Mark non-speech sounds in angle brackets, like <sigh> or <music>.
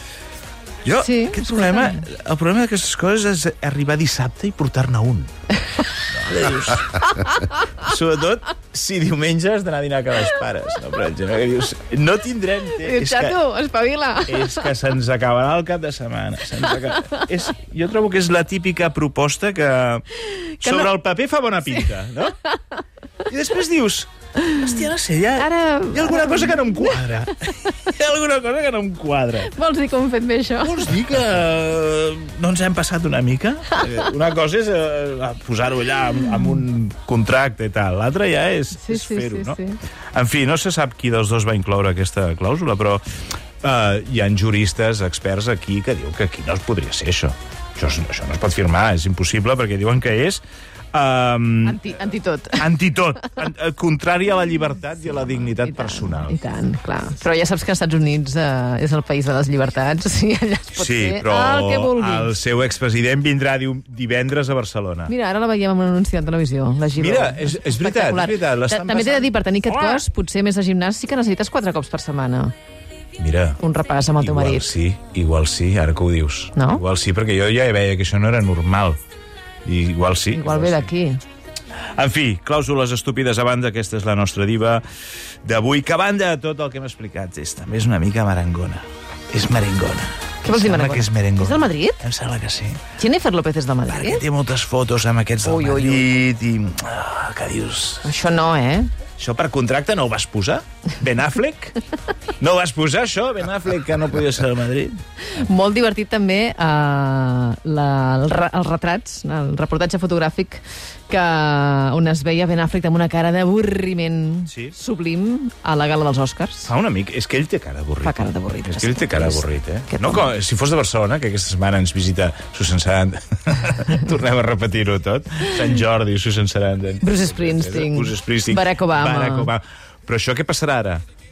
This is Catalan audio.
Jo, Sí, aquest escolta. problema, el problema d'aquestes coses és arribar dissabte i portar-ne <laughs> un. Dius. <laughs> Sobretot si diumenge has d'anar a dinar a casa dels pares. No, per exemple, que dius, no tindrem Diu, temps. xato, espavila. és que se'ns acabarà el cap de setmana. Se'ns acabarà. És, jo trobo que és la típica proposta que, que Que sobre no- no... el paper fa bona pinta, sí. no? I després dius, hòstia, no sé, hi ha, Ara... Ara- hi ha alguna cosa que no em quadra. Hi ha alguna cosa que no em quadra. Vols dir com hem fet bé això? Vols dir que eh, no ens hem passat una mica? Eh, Una cosa és eh, posar-ho allà amb, amb un contracte i tal, l'altra ja és, Sí, és sí, fer-ho, sí, no? sí. En fi, no se sap qui dels dos va incloure aquesta clàusula, però eh, hi han juristes, experts aquí, que diu que aquí no es podria ser això. Això, és- això no es pot firmar, és impossible, perquè diuen que és... Um, Anti, anti tot. antitot, an, eh, contrari a la llibertat i a la dignitat personal. I tant, clar. Però ja saps que als Estats Units eh, és el país de les llibertats <laughs> i allà es pot Sí, fer però el que vulguis. el seu expresident vindrà diu- divendres a Barcelona. Mira, ara la veiem en un anunci de televisió, la Giro. Mira, és- és veritat, és veritat, l'estan També t'he de passant. dir, per tenir aquest Hola. cos, potser més de gimnàs, sí que necessites quatre cops per setmana. Mira, Un repàs amb el teu igual marit. sí, igual sí, ara que ho dius. No? Igual sí, perquè jo ja veia que això no era normal. I igual sí. Igual ve sí. d'aquí. En fi, clàusules estúpides a banda, aquesta és la nostra diva d'avui, que a banda de tot el que hem explicat és també és una mica marangona. És merengona. Què vols dir, Em sembla marangona? Que és merengona. És del Madrid? Em sembla que sí. Jennifer López és de Perquè Madrid? té moltes fotos amb aquests del Ui, ui, ui. Madrid i... Ah, que dius... Això no, eh? Això per contracte no ho vas posar? Ben Affleck? No ho vas posar, això? Ben Affleck, que no podia ser al Madrid? Molt divertit també eh, la, el, re- els retrats, el reportatge fotogràfic que, on es veia Ben Affleck amb una cara d'avorriment Sí. sublim a la gala dels Oscars. Fa una mica... És que ell té cara avorrit. Fa cara d'avorrit, És que ell té sí. cara avorrit, eh? Que No, com, si fos de Barcelona, que aquesta setmana ens visita Susan Sarandon... <laughs> Tornem a repetir-ho tot. Sant Jordi, Susan Sarandon... Bruce Springsteen. Bruce Springsteen. Barack Obama. Barack Obama. Però això què passarà ara?